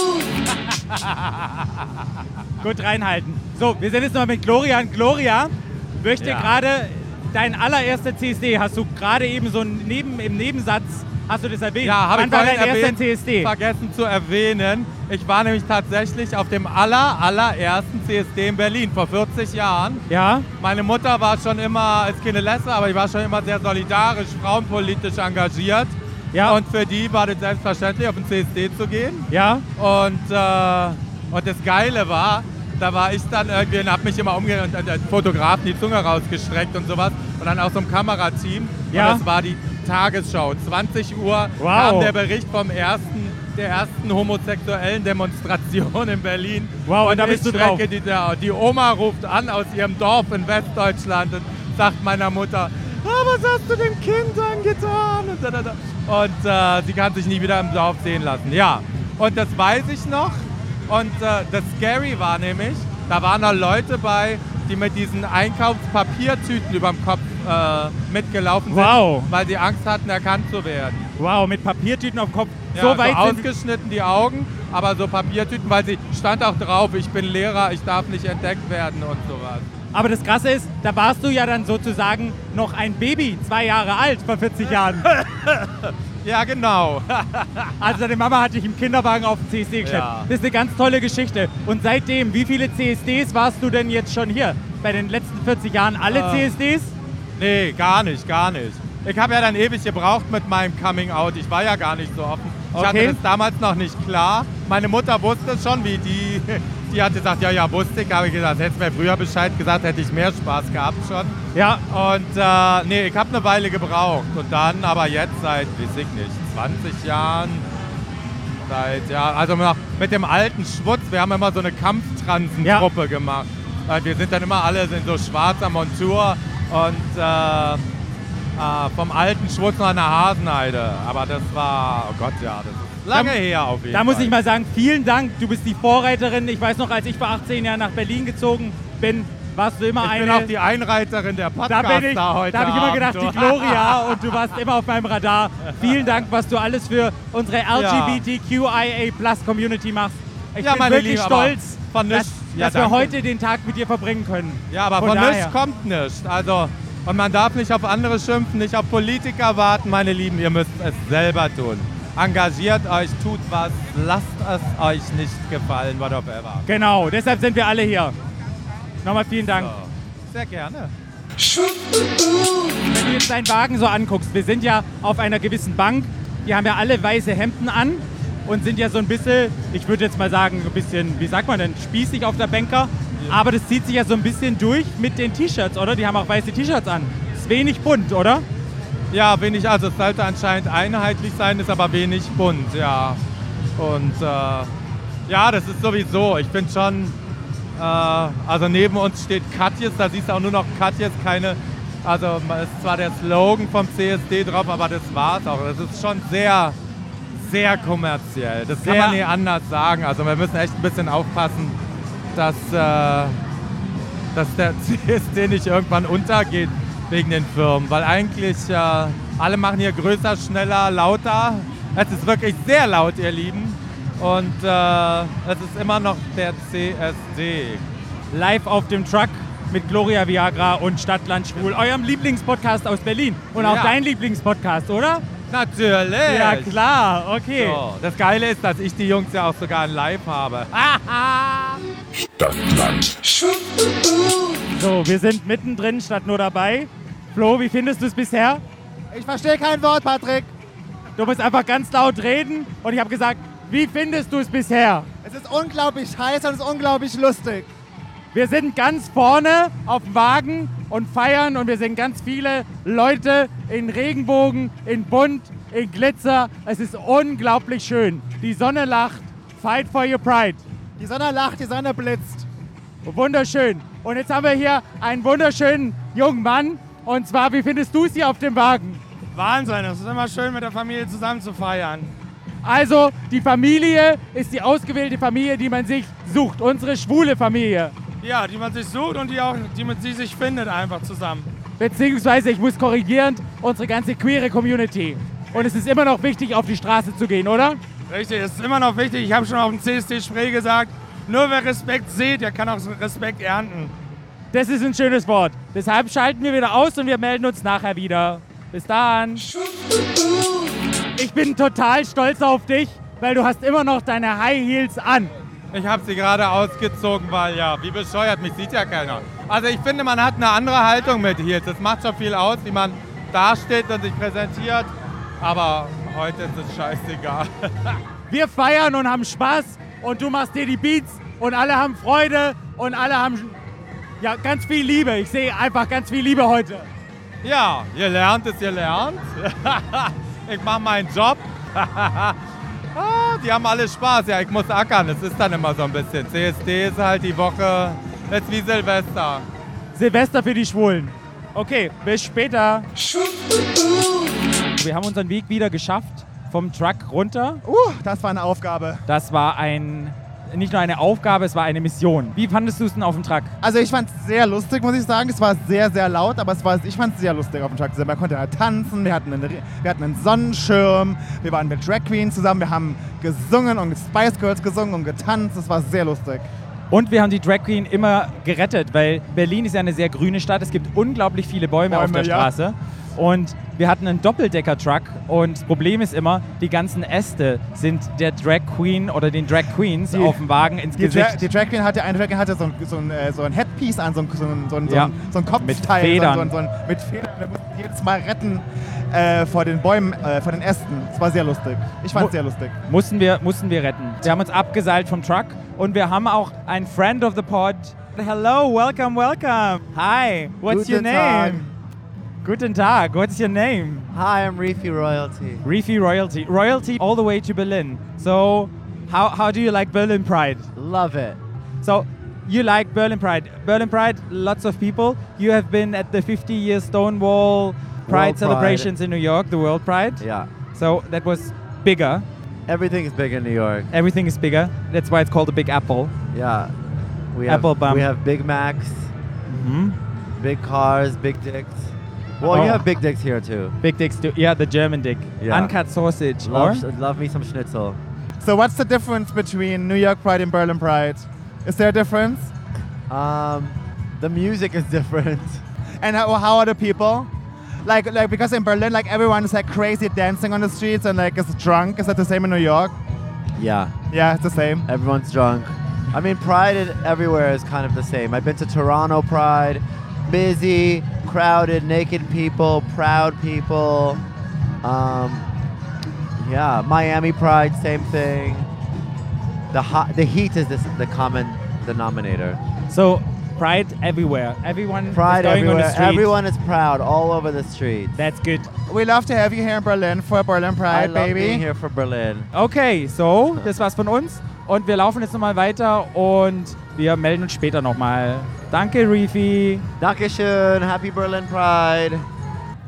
Gut reinhalten. So, wir sind jetzt noch mit Gloria und Gloria möchte Ja. gerade dein allererster CSD. Hast du gerade eben so ein neben im Nebensatz hast du das erwähnt? Ja, habe ich Wann war vorhin dein erster erwähnt, CSD? vergessen zu erwähnen. Ich war nämlich tatsächlich auf dem aller, allerersten CSD in Berlin vor 40 Jahren. Ja. Meine Mutter war schon immer, ist keine Lesbe, aber ich war schon immer sehr solidarisch, frauenpolitisch engagiert. Ja. Und für die war das selbstverständlich, auf den CSD zu gehen. Ja. Und, äh, und das Geile war, da war ich dann irgendwie und hab mich immer umgehört und der Fotografen die Zunge rausgestreckt und sowas. Und dann auch so ein Kamerateam. Ja. Und das war die Tagesschau. 20 Uhr Wow. kam der Bericht vom ersten, der ersten homosexuellen Demonstration in Berlin. Wow, und da bist ich du drauf. strecke Die, ja, die Oma ruft an aus ihrem Dorf in Westdeutschland und sagt meiner Mutter, ah, was hast du dem Kind angetan? Und, da, da, da. und äh, sie kann sich nie wieder im Dorf sehen lassen. Ja, und das weiß ich noch. Und äh, das Scary war nämlich, da waren noch Leute bei, die mit diesen Einkaufspapiertüten überm Kopf äh, mitgelaufen sind, Wow. weil sie Angst hatten, erkannt zu werden. Wow, mit Papiertüten auf dem Kopf. Ja, so weit so sind ausgeschnitten die Augen, aber so Papiertüten, weil sie stand auch drauf, ich bin Lehrer, ich darf nicht entdeckt werden und sowas. Aber das Krasse ist, da warst du ja dann sozusagen noch ein Baby, zwei Jahre alt, vor 40 Jahren. Ja, genau. Also deine Mama hat dich im Kinderwagen auf den CSD geschleppt. Ja. Das ist eine ganz tolle Geschichte. Und seitdem, wie viele CSDs warst du denn jetzt schon hier? Bei den letzten 40 Jahren alle Äh. CSDs? Nee, gar nicht, gar nicht. Ich habe ja dann ewig gebraucht mit meinem Coming Out. Ich war ja gar nicht so offen. Ich Okay. hatte das damals noch nicht klar. Meine Mutter wusste es schon, wie die. Die hat gesagt, ja, ja, wusste ich. Habe ich gesagt, hätte mir früher Bescheid gesagt, hätte ich mehr Spaß gehabt schon. Ja. Und äh, nee, ich habe eine Weile gebraucht. Und dann aber jetzt seit, weiß ich nicht, 20 Jahren. Seit, ja, also noch mit dem alten Schwutz, wir haben immer so eine Kampftransentruppe gemacht. Äh, Wir sind dann immer alle in so schwarzer Montur und äh, äh, vom alten Schwutz noch an der Hasenheide. Aber das war, oh Gott, ja, das ist lange Da- her auf jeden Da Fall. muss ich mal sagen, vielen Dank. Du bist die Vorreiterin. Ich weiß noch, als ich vor 18 Jahren nach Berlin gezogen bin, warst du immer Ich eine... bin auch die Einreiterin der Podcaster da bin ich, da habe heute ich immer Abend, gedacht, du. die Gloria und du warst immer auf meinem Radar. Vielen Dank, was du alles für unsere LGBTQIA-Plus-Community machst. Ich Ja, bin meine wirklich Liebe, aber stolz, von dass, nichts- ja, dass wir danke. heute den Tag mit dir verbringen können. Ja, aber von, nichts kommt nichts. Also, und man darf nicht auf andere schimpfen, nicht auf Politiker warten, meine Lieben. Ihr müsst es selber tun. Engagiert euch, tut was, lasst es euch nicht gefallen, whatever. Genau, deshalb sind wir alle hier. Nochmal vielen Dank. So. Sehr gerne. Wenn du jetzt deinen Wagen so anguckst, wir sind ja auf einer gewissen Bank, die haben ja alle weiße Hemden an und sind ja so ein bisschen, ich würde jetzt mal sagen, ein bisschen, wie sagt man denn, spießig auf der Banker. Aber das zieht sich ja so ein bisschen durch mit den T-Shirts, oder? Die haben auch weiße T-Shirts an. Ist wenig bunt, oder? Ja, wenig, also es sollte anscheinend einheitlich sein, ist aber wenig bunt, ja. Und äh, ja, das ist sowieso, ich bin schon, äh, also neben uns steht Katjes, da siehst du auch nur noch Katjes, keine, also man ist zwar der Slogan vom CSD drauf, aber das war's auch. Das ist schon sehr, sehr kommerziell, das kann Sehr. man nie anders sagen. Also wir müssen echt ein bisschen aufpassen, dass, äh, dass der CSD nicht irgendwann untergeht wegen den Firmen, weil eigentlich äh, alle machen hier größer, schneller, lauter Es ist wirklich sehr laut, ihr Lieben. Und äh, es ist immer noch der CSD. Live auf dem Truck mit Gloria Viagra und Stadtland Schwul, eurem Lieblingspodcast aus Berlin. Und auch Ja. dein Lieblingspodcast, oder? Natürlich! Ja, klar, okay. So, das Geile ist, dass ich die Jungs ja auch sogar in live habe. So, wir sind mittendrin statt nur dabei. Flo, wie findest du es bisher? Ich verstehe kein Wort, Patrick. Du musst einfach ganz laut reden und ich habe gesagt, wie findest du es bisher? Es ist unglaublich heiß und es ist unglaublich lustig. Wir sind ganz vorne auf dem Wagen und feiern und wir sehen ganz viele Leute in Regenbogen, in Bunt, in Glitzer. Es ist unglaublich schön. Die Sonne lacht. Fight for your pride. Die Sonne lacht, die Sonne blitzt. Wunderschön. Und jetzt haben wir hier einen wunderschönen jungen Mann. Und zwar, wie findest du es hier auf dem Wagen? Wahnsinn, es ist immer schön, mit der Familie zusammen zu feiern. Also, die Familie ist die ausgewählte Familie, die man sich sucht. Unsere schwule Familie. Ja, die man sich sucht und die auch, die man sie sich findet einfach zusammen. Beziehungsweise, ich muss korrigierend, unsere ganze queere Community. Und es ist immer noch wichtig, auf die Straße zu gehen, oder? Richtig, es ist immer noch wichtig. Ich habe schon auf dem CSD-Spree gesagt, nur wer Respekt sieht, der kann auch Respekt ernten. Das ist ein schönes Wort. Deshalb schalten wir wieder aus und wir melden uns nachher wieder. Bis dann. Ich bin total stolz auf dich, weil du hast immer noch deine High Heels an. Ich habe sie gerade ausgezogen, weil ja, wie bescheuert, mich sieht ja keiner. Also ich finde, man hat eine andere Haltung mit Heels. Das macht schon viel aus, wie man dasteht und sich präsentiert. Aber heute ist es scheißegal. Wir feiern und haben Spaß und du machst dir die Beats und alle haben Freude und alle haben ja ganz viel Liebe. Ich sehe einfach ganz viel Liebe heute. Ja, ihr lernt es, ihr lernt. ich mache meinen Job. ah, die haben alle Spaß. Ja, ich muss ackern. Es ist dann immer so ein bisschen. CSD ist halt die Woche. Ist wie Silvester. Silvester für die Schwulen. Okay, bis später. Wir haben unseren Weg wieder geschafft vom Truck runter. Uh, das war eine Aufgabe. Das war ein nicht nur eine Aufgabe, es war eine Mission. Wie fandest du es denn auf dem Truck? Also ich fand es sehr lustig, muss ich sagen. Es war sehr, sehr laut, aber es war, ich fand es sehr lustig auf dem Truck. zu sein. Man konnte da tanzen, wir hatten, einen, Re- wir hatten einen Sonnenschirm, wir waren mit Drag Queen zusammen, wir haben gesungen und Spice Girls gesungen und getanzt. Es war sehr lustig. Und wir haben die Drag Queen immer gerettet, weil Berlin ist ja eine sehr grüne Stadt. Es gibt unglaublich viele Bäume, auf Bäume, der ja. Straße. Und wir hatten einen Doppeldecker-Truck und das Problem ist immer, die ganzen Äste sind der Drag Queen oder den Drag Queens Die- auf dem Wagen ins Die, Dra Gesicht. die Drag Queen hatte, eine Drag Queen hatte so ein, so ein, äh, so ein Headpiece an, so ein, so ein, so ein, so Ja. ein, so ein Kopfteil. Mit so ein- Federn. So ein, so ein, mit Federn. Wir mussten jedes Mal retten äh, vor den Bäumen, äh, vor den Ästen. Es war sehr lustig. Ich fand Wo- es sehr lustig. mussten, wir, mussten wir retten. Wir haben uns abgeseilt vom Truck und wir haben auch einen Friend of the Pod. Hello, welcome, welcome. Hi, what's your Guten Tag. name? Guten Tag, what's your name? Hi, I'm Reefy Royalty. Reefy Royalty. Royalty all the way to Berlin. So, how, how do you like Berlin Pride? Love it. So, you like Berlin Pride. Berlin Pride, lots of people. You have been at the 50 year Stonewall Pride Pride. celebrations in New York, the World Pride. Yeah. So, that was bigger. Everything is big in New York. Everything is bigger. That's why it's called the Big Apple. Yeah. We Apple have, bum. Mm-hmm. We have Big Macs, big cars, big dicks. Well, Oh. you have big dicks here too. Big dicks, too. Yeah, the German dick. Yeah. Uncut sausage. Love, or? love me some schnitzel. So what's the difference between New York Pride and Berlin Pride? Is there a difference? Um, the music is different. And how, how are the people? Like, like because in Berlin, like everyone is like crazy dancing on the streets and like is drunk. Is that the same in New York? Yeah, Yeah, it's the same. everyone's drunk. I mean, Pride in- everywhere is kind of the same. I've been to Toronto Pride, busy, crowded, naked people, proud people. Um, yeah, Miami Pride, same thing. The hot, the heat is this, the common denominator. So, pride everywhere. Everyone is Pride going on everywhere. the street. Everyone is proud all over the streets. That's good. We love to have you here in Berlin for Berlin I Pride, love being baby. here for Berlin. Okay, so, das war's von uns. Und wir laufen jetzt nochmal weiter und wir melden uns später nochmal. Danke, Reefy. Dankeschön. Happy Berlin Pride.